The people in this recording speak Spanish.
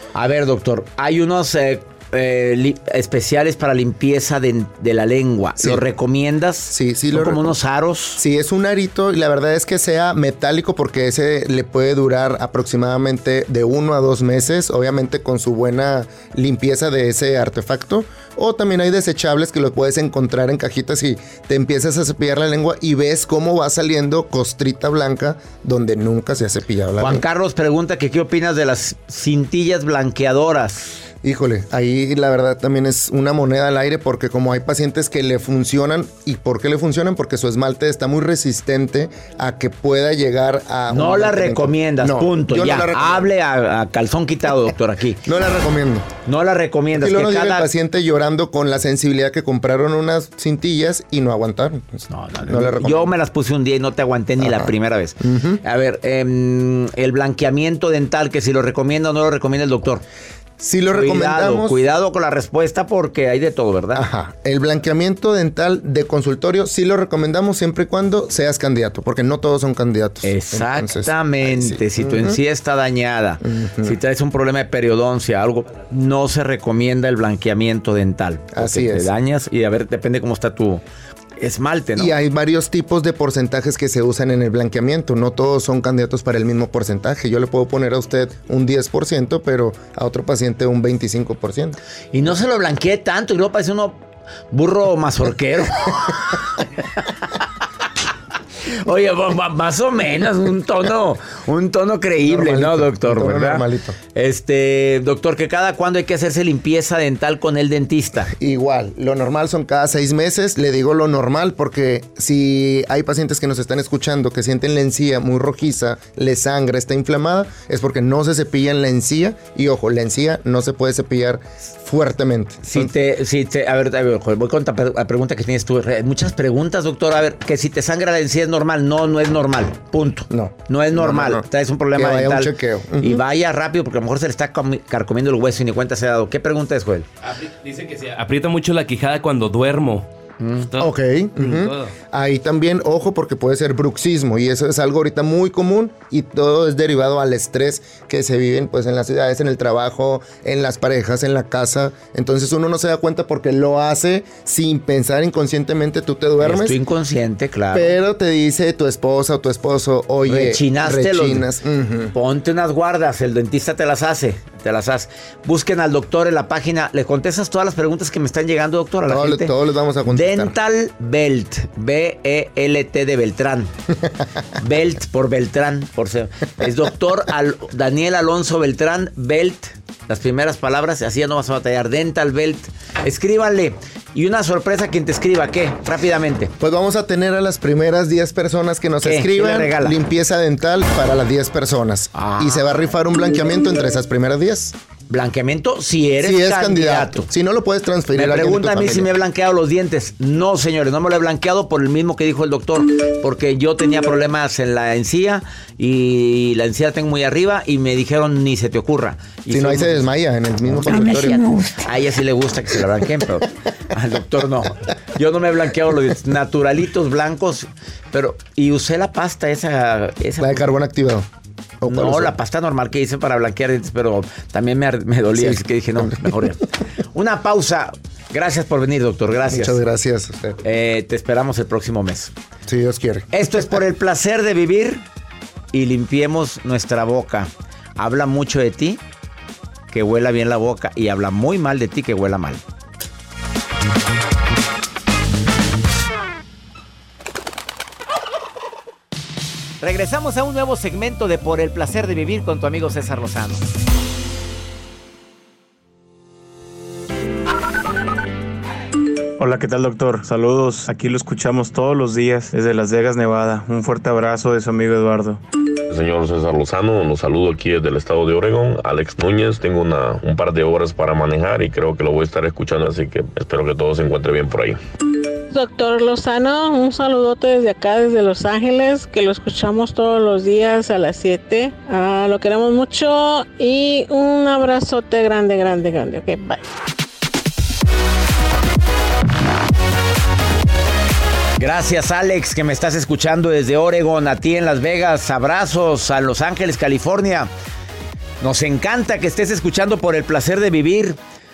A ver, doctor, hay unos eh, eh, especiales para limpieza de, de la lengua. Sí. ¿Lo recomiendas? Sí, sí, Son lo como unos aros. Si es un arito, y la verdad es que sea metálico, porque ese le puede durar aproximadamente de uno a dos meses, obviamente con su buena limpieza de ese artefacto. O también hay desechables que los puedes encontrar en cajitas y te empiezas a cepillar la lengua y ves cómo va saliendo costrita blanca donde nunca se ha cepillado la Juan lengua. Carlos pregunta que qué opinas de las cintillas blanqueadoras. Híjole, ahí la verdad también es una moneda al aire porque como hay pacientes que le funcionan, ¿y por qué le funcionan? Porque su esmalte está muy resistente a que pueda llegar a... No la recomiendas, No, punto. yo no Ya, la recomiendo. hable a, a calzón quitado, doctor, aquí. No la recomiendo. No la recomiendas. Y luego cada- el paciente llorando con la sensibilidad que compraron unas cintillas y no aguantaron. Pues, No, no, no recomiendo. Yo me las puse un día y no te aguanté ni la primera vez. A ver, em, el blanqueamiento dental, que si lo recomienda o no lo recomienda el doctor. Si lo Cuidado, recomendamos... cuidado con la respuesta porque hay de todo, ¿verdad? Ajá. El blanqueamiento dental de consultorio sí lo recomendamos siempre y cuando seas candidato, porque no todos son candidatos. Exactamente. Entonces, ahí sí. Si tu Ujú. encía está dañada, si traes un problema de periodoncia, algo, no se recomienda el blanqueamiento dental. porque Así Te es. dañas y a ver, depende cómo está tu esmalte, ¿no? Y hay varios tipos de porcentajes que se usan en el blanqueamiento. No todos son candidatos para el mismo porcentaje. Yo le puedo poner a usted un 10%, pero a otro paciente un 25%. Y no se lo blanqueé tanto y luego parece uno burro mazorquero. Oye, más o menos, un tono, un tono creíble, ¿no, doctor? ¿Verdad? normalito. Este, doctor, que cada cuándo hay que hacerse limpieza dental con el dentista. Igual, lo normal son cada seis meses. Le digo lo normal porque si hay pacientes que nos están escuchando que sienten la encía muy rojiza, le sangra, está inflamada, es porque no se cepillan la encía. Y ojo, la encía no se puede cepillar fuertemente. Si te, si te, a ver, a ver, voy con la pregunta que tienes tú. Muchas preguntas, doctor. A ver, que si te sangra la encía es normal. No, no es normal. Punto. No. No es No, normal. no, no. Traes un problema Que vaya un dental. chequeo. Y vaya rápido porque a lo mejor se le está comi- carcomiendo el hueso y ni cuenta se ha dado. ¿Qué pregunta es, Joel? Dicen que se aprieta mucho la quijada cuando duermo. Todo- Ok. todo. Ahí también, ojo, porque puede ser bruxismo y eso es algo ahorita muy común y todo es derivado al estrés que se viven pues en las ciudades, en el trabajo, en las parejas, en la casa. Entonces uno no se da cuenta porque lo hace sin pensar inconscientemente, tú te duermes. Estoy inconsciente, claro. Pero te dice tu esposa o tu esposo, oye, Rechinaste los- rechinas. Ujú. Ponte unas guardas, el dentista te las hace, te las hace. Busquen al doctor en la página, le contestas todas las preguntas que me están llegando, doctor, a la Todos, gente. todos les vamos a contestar. Dental Belt, B-E-L-T de Beltrán. Belt por Beltrán, por ser. Es doctor Al- Daniel Alonso Beltrán, Belt. Las primeras palabras, así ya no vas a batallar. Dental Belt. Escríbanle. Y una sorpresa quien te escriba, ¿qué? Rápidamente. Pues vamos a tener a las primeras 10 personas que nos ¿Qué? ¿Qué le escriban limpieza dental para las 10 personas. Ah. Y se va a rifar un blanqueamiento entre esas primeras 10. Blanqueamiento si eres si es candidato. candidato. Si no lo puedes transferir Me a alguien de tu pregunta a mí si me he blanqueado los dientes. No, señores, no me lo he blanqueado por el mismo que dijo el doctor. Porque yo tenía problemas en la encía y la encía la tengo muy arriba y me dijeron ni se te ocurra. Y Si no, ahí se desmaya en el mismo consultorio. A ella sí le gusta que se la blanqueen, pero al doctor no. Yo no me he blanqueado los dientes. Naturalitos blancos, pero. Y usé la pasta esa. esa La de carbón activado. ¿O cuál no, la pasta normal que hice para blanquear dientes, pero también me, dolía, Sí. así que dije, no, mejor. Una pausa. Gracias por venir, doctor. Gracias. Muchas gracias. Eh, te esperamos el próximo mes. Si Dios quiere. Esto es por el placer de vivir y limpiemos nuestra boca. Habla mucho de ti, que huela bien la boca, y habla muy mal de ti, que huela mal. Regresamos a un nuevo segmento de Por el placer de vivir con tu amigo César Lozano. Hola, ¿qué tal doctor? Saludos, aquí lo escuchamos todos los días desde Las Vegas, Nevada. Un fuerte abrazo de su amigo Eduardo. Señor César Lozano, los saludo aquí desde el estado de Oregón. Alex Núñez, tengo una, un par de horas para manejar y creo que lo voy a estar escuchando, así que espero que todo se encuentre bien por ahí. Doctor Lozano, un saludote desde acá, desde Los Ángeles, que lo escuchamos todos los días a las 7. Ah, lo queremos mucho y un abrazote grande, grande, grande. Ok, bye. Gracias Alex que me estás escuchando desde Oregon, a ti en Las Vegas, abrazos a Los Ángeles, California. Nos encanta que estés escuchando por el placer de vivir.